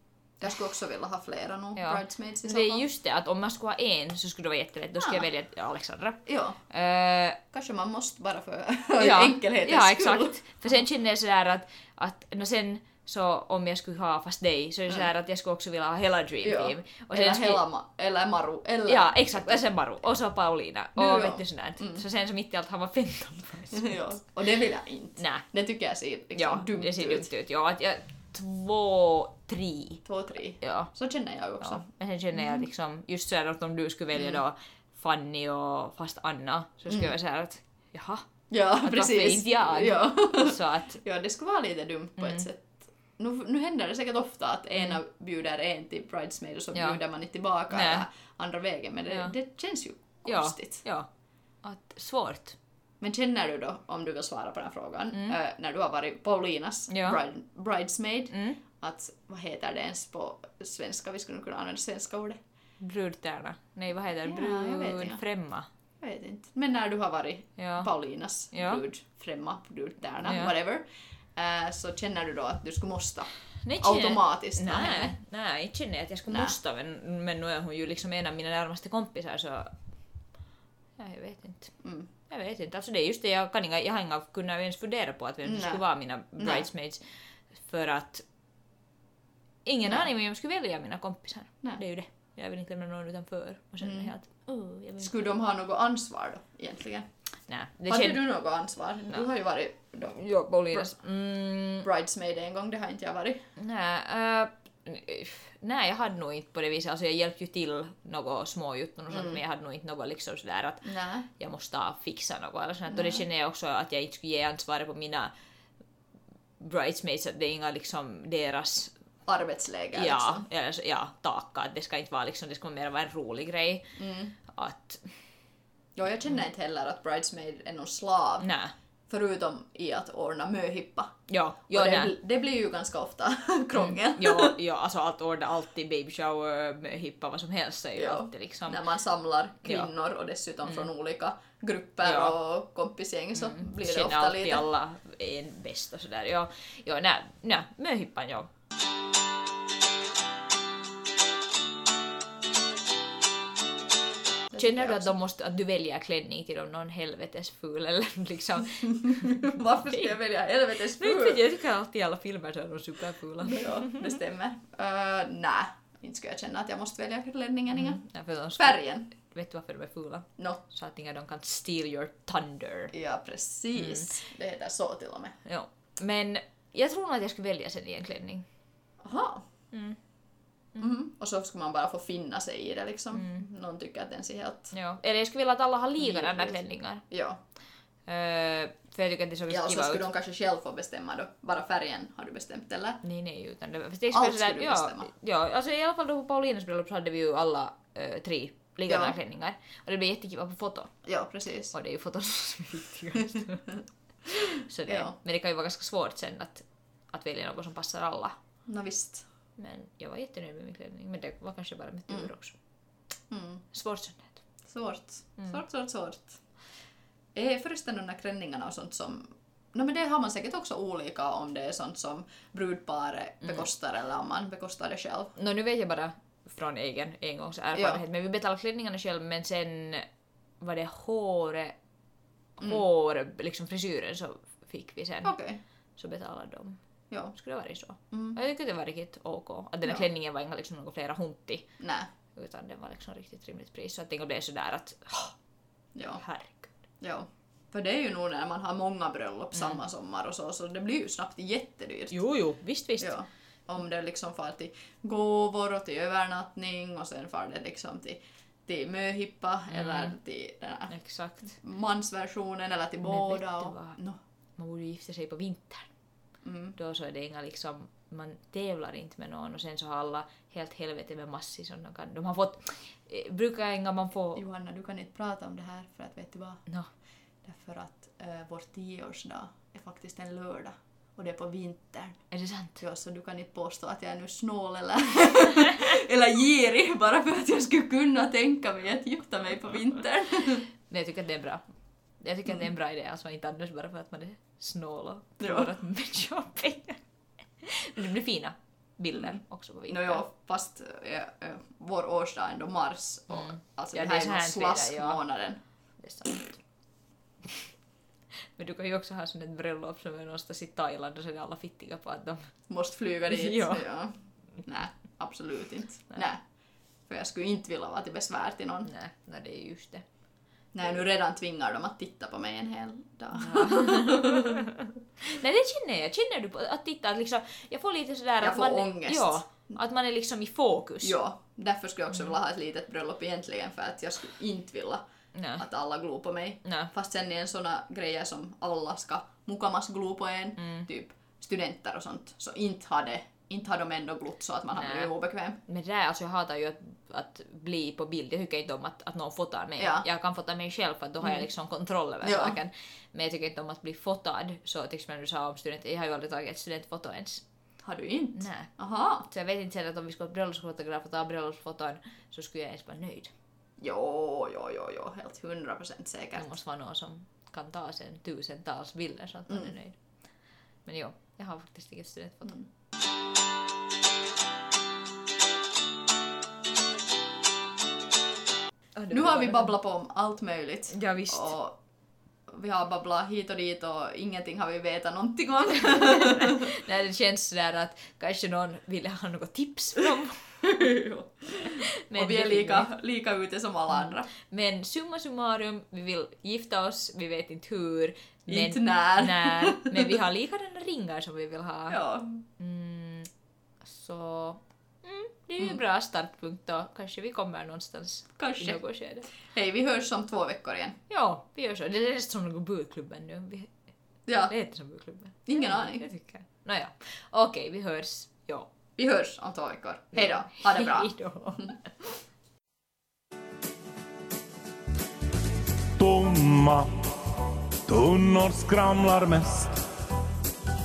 Jag skulle också vilja ha flera nog, Ja. bridesmaids i Det är samma. just det att om man skulle ha en så skulle det vara jättelätt. Då skulle Ah. jag välja Alexandra. Ja. Eh, Kanske man måste bara för ja, enkelhetens Ja, skull. exakt. För sen känner jag sådär att, att no sen så om jag skulle ha fast dig så är det Mm. sådär att jag skulle också vilja ha hela Dream Ja. Team. Och sen Eller, skulle- helama, eller Maru. Eller... Ja, exakt. Och sen Maru. Och så Paulina. Och Ja. Mm. vet du sådär. Så sen så mitt i allt har man 15 price. ja. Och det vill jag inte. Nä. Det tycker jag ser liksom Ja, dumt det ser ut. dumt ut. Ja, att jag... Två, tre. Två, tre. Ja. Så känner jag också. ja. Men sen känner Mm. jag liksom, just sådär att om du skulle välja då Fanny och fast Anna så Mm. skulle jag vara såhär att jaha. Ja, varför precis. inte jag? Mm. Ja. Så att ja, det skulle vara lite dumt på ett sätt. nu, nu händer det säkert ofta att ena bjuder en till bridesmaid och så Ja. bjuder man inte tillbaka Nej. eller andra vägen, men det, Ja. det känns ju Ja, konstigt. ja. Att, svårt. Men känner du då, om du vill svara på den här frågan, eh, när du har varit Paulinas Mm. Ja. bride, bridesmaid, Mm. att vad heter det ens på svenska? Vi skulle kunna använda svenska ordet. Brudtärna. Nej, vad heter det? Ja, jag vet inte. Brudfrämma. Jag vet inte. Men när du har varit Ja. Paulinas Ja. brud, främma, brudtärna, Ja. whatever, eh, så känner du då att du skulle måste Nej, automatiskt ta Nej, henne? nej, inte känner jag att jag skulle Nej. måste men, men nu är hon ju liksom en av mina närmaste kompisar så... Ja, jag vet inte. Mm. Jag vet inte. Alltså det är just det, jag, kan inga, jag har inga kunnat ens fundera på att vem som Nej. skulle vara mina bridesmaids. För att... Ingen Nej. aning om jag skulle välja mina kompisar. Nej. Det är ju det. Jag vill inte lämna någon utanför. Och sen är jag att... Oh, jag vill inte. Skulle de ha något ansvar då egentligen? Nej, det Hade känns... du något ansvar? Du har ju varit då, Ja, Paulinas. Mm, bridesmaid en gång, det har inte jag varit. Nej, äh, nej, jag hade nog inte på det viset. Alltså jag hjälpte ju till något småjutton och sånt men jag hade nog inte något liksom sådär att Nej. jag måste fixa något eller sånt. Och det känner jag också att jag inte skulle ge ansvaret på mina bridesmaids att det är inga liksom deras Arbetsläge ja, liksom. eller, så- ja, taka. Att det ska inte vara liksom, det ska mer vara en rolig grej. Att Ja, jag känner inte heller att bridesmaid är någon slav. nej. Förutom i att ordna möhippa. Ja, Ja, ja, det, nej. bl- det blir ju ganska ofta krångel. Ja, ja, alltså allt ordna alltid baby shower, hippa, vad som helst är ju Ja. alltid liksom. Mm. När man samlar kvinnor och dessutom från olika grupper Ja. Mm. och kompisgäng så blir det Känner ofta alltid lite... alla en bäst och sådär. Ja, ja nä, nä, möhippan ja. Det tycker Känner jag du att, de måste, att du väljer klänning till dem, någon helvetesful eller liksom? också. Varför ska jag välja helvetes Nu fru? vet jag, jag tycker alltid i alla filmer så är de superfula. ja, det stämmer. Uh, Nej, inte skulle jag känna att jag måste välja Mm. klänningen igen. Nej, för de skulle- Färgen? Vet du varför de är fula? No. Så att inga de kan steal your thunder. Ja, precis. Mm. Det heter så till och med. Ja. Men jag tror nog att jag skulle välja sen i en klänning. Aha. Mm. Mhm. Och så ska man bara få finna sig i det liksom. Mm. Någon tycker att den ser helt... Ja. Eller jag skulle vilja att alla har likadana Vidrigt. klänningar. Ja. Öö, för jag tycker att det såg Ja, och så kiva ut. skulle de kanske själv få bestämma då. Bara färgen har du bestämt eller? Nej, nej, utan det var... Fast det är Allt Allt sådär, skulle du ja, bestämma. ja, alltså i alla fall då på Paulinas bröllop så hade vi ju alla eh, tre likadana Ja. klänningar. Och det blev jättekiva på foto. Ja, precis. Och det är ju foton som är viktigast. så det, Ja. Men det kan ju vara ganska svårt sen att, att välja något som passar alla. No visst. Men jag var jättenöjd med min klänning. Men det var kanske bara med tur också. Mm. Svårt som det är. Svårt. Svårt, svårt, svårt. Är förresten de där klänningarna och sånt som... No men det har man säkert också olika om det är sånt som brudparet bekostar eller om man bekostar det själv. Nå, nu vet jag bara från egen engångserfarenhet. Men vi betalade klänningarna själv men sen var det håret, Mm. hår, liksom frisyren så fick vi sen. Okej. Så betalade de. Ja. skulle det varit så. Mm. Jag tycker det var riktigt OK. Att den här Ja. klänningen var inga liksom några flera hunti, Nä. utan den var liksom riktigt rimligt pris. Så att det inte blev sådär att Ja. herregud. ja. För det är ju nog när man har många bröllop samma sommar och så, så det blir ju snabbt jättedyrt. Jo, jo, visst, visst. Ja. Om det liksom far till gåvor och till övernattning och sen far det liksom till, till möhippa eller till den här Exakt. mansversionen eller till Men vet båda. du Och, vad? no. Man borde ju gifta sig på vintern. mm. Då så är det inga liksom, man tävlar inte med någon och no sen så har alla helt helvete med massor som de kan. De har fått, eh, brukar inga man få, Johanna, du kan inte prata om det här för att vet du vad? no, Därför att äh, vår tioårsdag är faktiskt en lördag och det är på vintern. är det sant? Ja, så du kan inte påstå att jag är nu snål eller, eller girig bara för att jag skulle kunna tänka mig att gifta mig på vintern. Men jag tycker att det är bra. Jag tycker att det är en bra idé, alltså inte annars bara för att man är snål och Ja. tror att människor har pengar. Men det blir fina bilder också på No vintern. jo, fast äh, äh, vår årsdag är ändå mars och Mm. alltså Ja, det det är här är så nog här tider, ja. slaskmånaden. Det är sant. Men du kan ju också ha sån ett bröllop som är någonstans i Thailand och så är alla fittiga på att de... Måste flyga dit. Ja. Nej, absolut inte. Nej. Nej. För jag skulle inte vilja vara till besvär till någon. Nej, nej det är just det. Nej, nu redan tvingar de att titta på mig en hel dag. Nej det känner jag, känner du på att titta att liksom, jag får lite sådär Jag att får man... ångest. Ja, att man är liksom i fokus. Ja, därför skulle jag också vilja ha ett litet bröllop egentligen för att jag skulle inte vilja Nej. att alla glor på mig. Nej. Mm. Fast sen är en såna grejer som alla ska mukamas glo på en, typ studenter och sånt, så inte hade, inte hade de ändå blott så att man hade Nej. blivit obekväm. Men det där, alltså jag hatar ju att, att bli på bild. Jag tycker inte om att, att någon fotar mig. Ja. Mm. Jag kan fota mig själv för att då har jag liksom kontroll över Ja. saken. Men jag tycker inte om att bli fotad. Så till exempel du sa om student, jag har ju aldrig tagit ett studentfoto ens. Har du inte? Nej. Aha. Så jag vet inte heller att om vi skulle ha bröllopsfotograf och ta bröllopsfoton så skulle jag ens vara nöjd. Jo, jo, jo, jo, helt hundra procent säkert. Det måste vara någon som kan ta sen tusentals bilder så att man Mm. är nöjd. Men jo, jag har faktiskt inget studentfoto. Ah, det Nu var har vi bara- babblat på om allt möjligt. Ja, visst. Och vi har babblat hit och dit och ingenting har vi vetat någonting om. Nej, det känns sådär att kanske någon ville ha något tips från och vi det Mm. är vill lika, lika ute som alla andra. vi. Men summa summarum, vi vill gifta oss, vi vet inte hur. Men, Inte när. när. Men vi har likadana ringar som vi vill ha. Ja. Mm, så mm, det är ju en bra startpunkt då. Kanske vi kommer någonstans i Kanske. något skede. Hej, vi hörs om två veckor igen. Ja, vi gör så. Det är nästan som någon bokklubben nu. Vi, Ja, Det heter som bokklubben. Ingen Ja, aning. Jag tycker. Nåja, okej, vi hörs. Ja. vi hörs om två veckor. Hej då, ha det bra. Hejdå. Tomma tunnor skramlar mest